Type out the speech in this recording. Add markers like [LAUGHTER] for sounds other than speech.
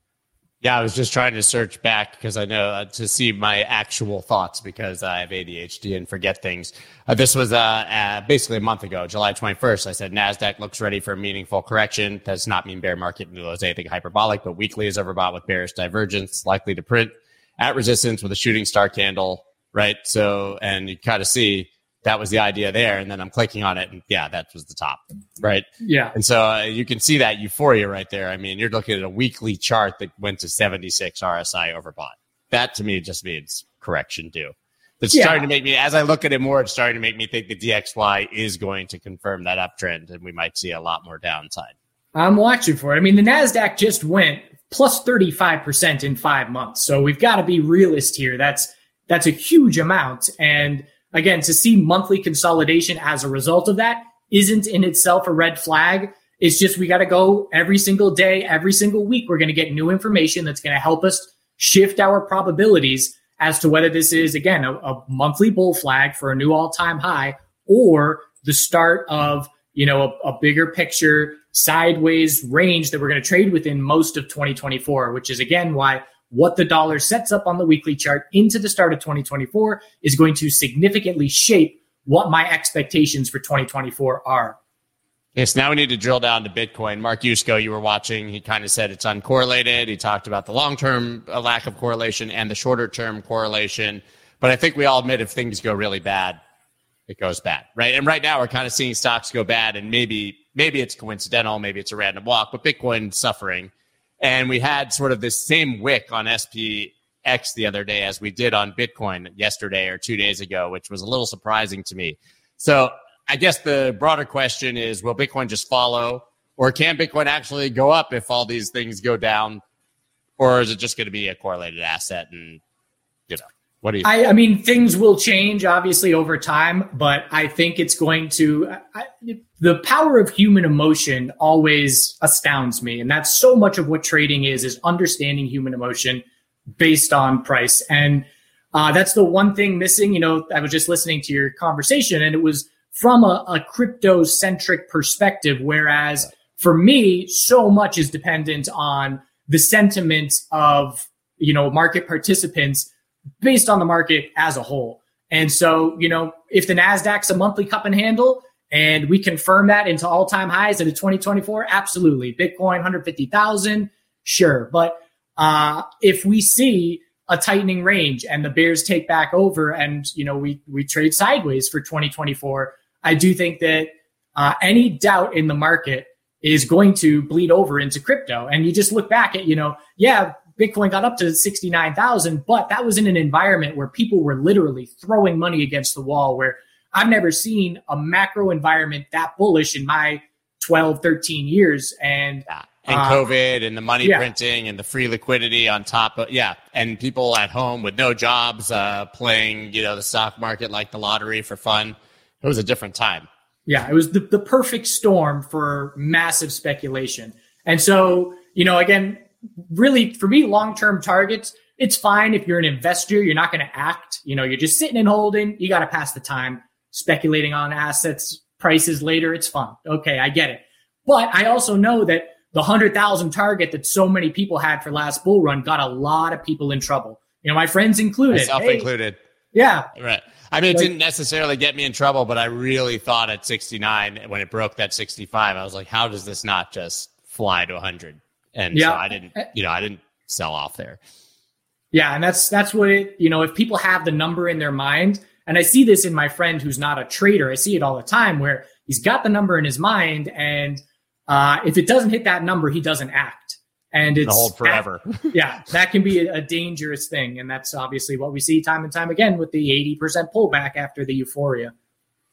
Yeah, I was just trying to search back because I know uh, to see my actual thoughts because I have ADHD and forget things. Uh, this was uh, uh, basically a month ago, July 21st. I said NASDAQ looks ready for a meaningful correction. Does not mean bear market news anything hyperbolic, but weekly is overbought with bearish divergence, likely to print at resistance with a shooting star candle, right? So, and you kind of see that was the idea there. And then I'm clicking on it, and yeah, that was the top, right? Yeah. And so uh, you can see that euphoria right there. I mean, you're looking at a weekly chart that went to 76 RSI overbought. That to me just means correction due. It's Yeah. starting to make me, as I look at it more, it's starting to make me think the DXY is going to confirm that uptrend, and we might see a lot more downside. I'm watching for it. I mean, the NASDAQ just went plus 35% in five months. So we've got to be realist here. That's, that's a huge amount. And again, to see monthly consolidation as a result of that isn't in itself a red flag. It's just we got to go every single day, every single week. We're going to get new information that's going to help us shift our probabilities as to whether this is, again, a, a monthly bull flag for a new all time high or the start of you know a, a bigger picture sideways range that we're going to trade within most of 2024 which is again why what the dollar sets up on the weekly chart into the start of 2024 is going to significantly shape what my expectations for 2024 are Yes, now we need to drill down to Bitcoin. Mark Yusko, you were watching. He kind of said it's uncorrelated. He talked about the long term uh, lack of correlation and the shorter term correlation. But I think we all admit if things go really bad, it goes bad, right? And right now we're kind of seeing stocks go bad, and maybe maybe it's coincidental, maybe it's a random walk, but Bitcoin suffering. And we had sort of this same wick on SPX the other day as we did on Bitcoin yesterday or two days ago, which was a little surprising to me. So I guess the broader question is will Bitcoin just follow, or can Bitcoin actually go up if all these things go down? Or is it just going to be a correlated asset? And, you know, what do you I, I mean, things will change obviously over time, but I think it's going to. I, the power of human emotion always astounds me, and that's so much of what trading is: is understanding human emotion based on price. And uh, that's the one thing missing. You know, I was just listening to your conversation, and it was from a, a crypto centric perspective, whereas for me, so much is dependent on the sentiment of you know market participants based on the market as a whole. And so, you know, if the Nasdaq's a monthly cup and handle, and we confirm that into all time highs into 2024, absolutely. Bitcoin 150,000, sure. But uh, if we see a tightening range and the bears take back over and you know we we trade sideways for 2024 i do think that uh, any doubt in the market is going to bleed over into crypto and you just look back at you know yeah bitcoin got up to 69000 but that was in an environment where people were literally throwing money against the wall where i've never seen a macro environment that bullish in my 12 13 years and Yeah. And Uh, COVID and the money yeah. printing and the free liquidity on top of, yeah. And people at home with no jobs, uh, playing, you know, the stock market like the lottery for fun. It was a different time. Yeah, it was the, the perfect storm for massive speculation. And so, you know, again, really for me, long term targets, it's fine if you're an investor, you're not going to act. You know, you're just sitting and holding. You got to pass the time speculating on assets prices later. It's fun. Okay, I get it. But I also know that the 100,000 target that so many people had for last bull run got a lot of people in trouble. You know, my friends included. Myself Hey, included. Yeah, Right. I mean, it Like- didn't necessarily get me in trouble, but I really thought at 69, when it broke that 65, I was like, how does this not just fly to 100? And so Yeah. I didn't, you know, I didn't sell off there. Yeah, and that's that's what it, you know, if people have the number in their mind, and I see this in my friend who's not a trader, I see it all the time where he's got the number in his mind and uh, if it doesn't hit that number, he doesn't act. And it's hold forever. [LAUGHS] yeah, that can be a dangerous thing. And that's obviously what we see time and time again with the 80% pullback after the euphoria.